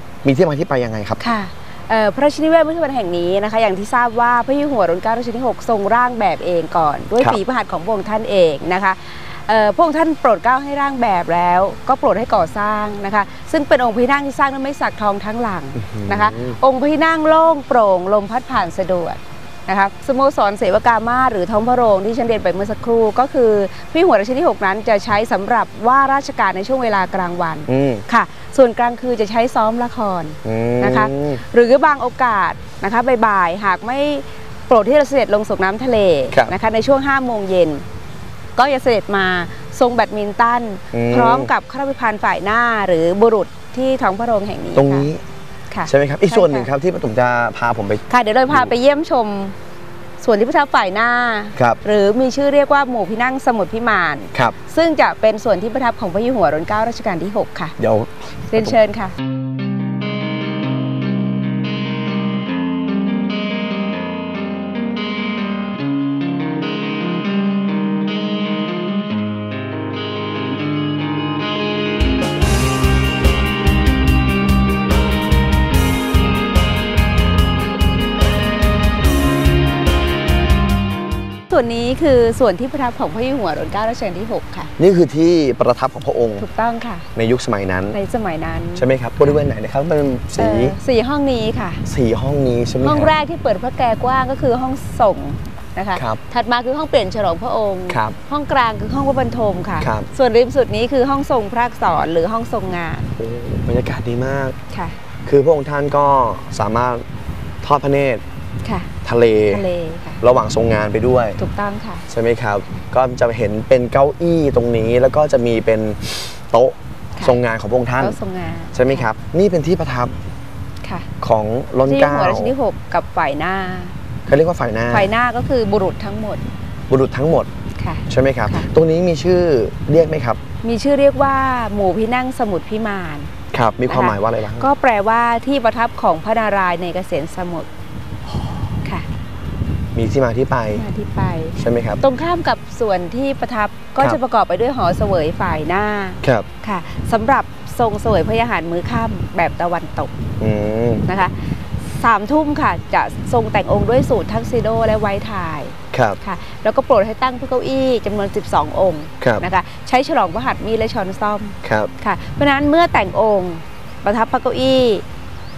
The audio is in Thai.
มีที่มาที่ไปยังไงครับค่ะเอ่อ พระราชนิเวศวิทยาวันแห่งนี้นะคะ อย่างที่ทราบว่าพระเยุหัวรัชกาลที่6ทรงร่างแบบเองก่อน ด้วยครับฝีพระหัตถ์ของพระองค์ท่านเองนะคะเอ่อพระองค์ท่านโปรดเกล้าให้ร่างแบบแล้ว ก็โปรดให้ก่อสร้างนะคะ ซึ่งเป็นองค์พระที่นั่งที่สร้างด้วยไม้สักทองทั้งหลังนะคะ องค์พระที่นั่งโล่งโปร่งลมพัดผ่านสะดวก นะคะสโมสรเสวกามาศหรือท้องพระโรงที่ฉันเรียนไปเมื่อสักครู่ ก็คือพี่หัวรัชกาลที่ 6 นั้นจะใช้สำหรับว่าราชการในช่วงเวลากลางวันอืมค่ะ ส่วนกลางคืนจะใช้ซ้อมละครอืมนะคะหรือบางโอกาสนะคะบ่ายๆหากไม่โปรดที่จะเสด็จลงสู่น้ำทะเลครับนะคะในช่วง5โมงเย็นก็จะเสด็จมาทรงแบดมินตันอืมพร้อมกับข้าราชการฝ่ายหน้าหรือบุรุษที่ท้องพระโรงแห่งนี้ตรงนี้ ค่ะใช่ไหมครับอีกใช่ส่วนหนึ่งค่ะครับที่ป้าตุ่มจะพาผมไปค่ะเดี๋ยวเราพาไปเยี่ยมชมส่วนที่ประทับฝ่ายหน้าครับหรือมีชื่อเรียกว่าหมู่พี่นั่งสมุทรพิมานครับซึ่งจะเป็นส่วนที่ประทับของพระเยุหัวรัชกาลรัชกาลที่ 6 ค่ะ เดี๋ยวเรียนเชิญค่ะ ส่วนนี้คือส่วนที่ประทับของพระเยุหัวรัชกาลรัชกาลที่ 6 ค่ะ นี่คือที่ประทับของพระองค์ ถูกต้องค่ะ ในยุคสมัยนั้น ในสมัยนั้น ใช่ไหมครับ บริเวณไหนนะครับเป็นสีเอ่อสี่ห้องนี้ค่ะสีห้องนี้ใช่ไหมห้องคแรรับกที่เปิดพระแกกว้างก็คือห้องส่งนะคะครับถัดมาคือห้องเปลี่ยนฉลองพระองค์ครับห้องกลางคือห้องพระบรรทมค่ะครับส่วนริมสุดนี้คือห้องทรงพระอักษรหรือห้องทรงงานโอ้บรรยากาศดีมากค่ะ คือพระองค์ท่านก็สามารถทอดพระเนตรค่ะ ทะเล ทะเลค่ะระหว่างทรงงานไปด้วย ถูกต้องค่ะ ใช่ไหมครับ ก็จะเห็นเป็นเก้าอี้ตรงนี้ แล้วก็จะมีเป็นโต๊ะค่ะ ทรงงานของพระองค์ท่าน โต๊ะทรงงานใช่ไหมครับ นี่เป็นที่ประทับค่ะของล้นที่เกล้าหัวรัชกาลที่6กับฝ่ายหน้า เขาเรียกว่าฝ่ายหน้าฝ่ายหน้าก็คือบุรุษทั้งหมดบุรุษทั้งหมดค่ะ ใช่ไหมครับ ค่ะ ตรงนี้มีชื่อเรียกไหมครับมีชื่อเรียกว่าหมู่พี่นั่งสมุทรพิมาน ครับ มีความนะคะหมายว่าอะไรบ้างก็แปลว่าที่ประทับของพระนารายณ์ในเกษตรสมุทรค่ะ มีที่มาที่ไปมาที่ไป ใช่ไหมครับ ตรงข้ามกับส่วนที่ประทับก็ครับจะประกอบไปด้วยหอเสวยฝ่ายหน้าครับค่ะสำหรับทรงเสวยพระยาหารมื้อค่ำแบบตะวันตกอืมนะคะสามทุ่มค่ะจะทรงแต่งองค์ด้วยสูตรทักซิโดและไวท์ไทยครับค่ะแล้วก็โปรดให้ตั้งพระเก้าอี้จำนวน 12 องค์ครับนะคะใช้ฉลองพระหัตถ์มีดและช้อนซ่อมครับค่ะเพราะฉะนั้นเมื่อแต่งองค์ประทับพระเก้าอี้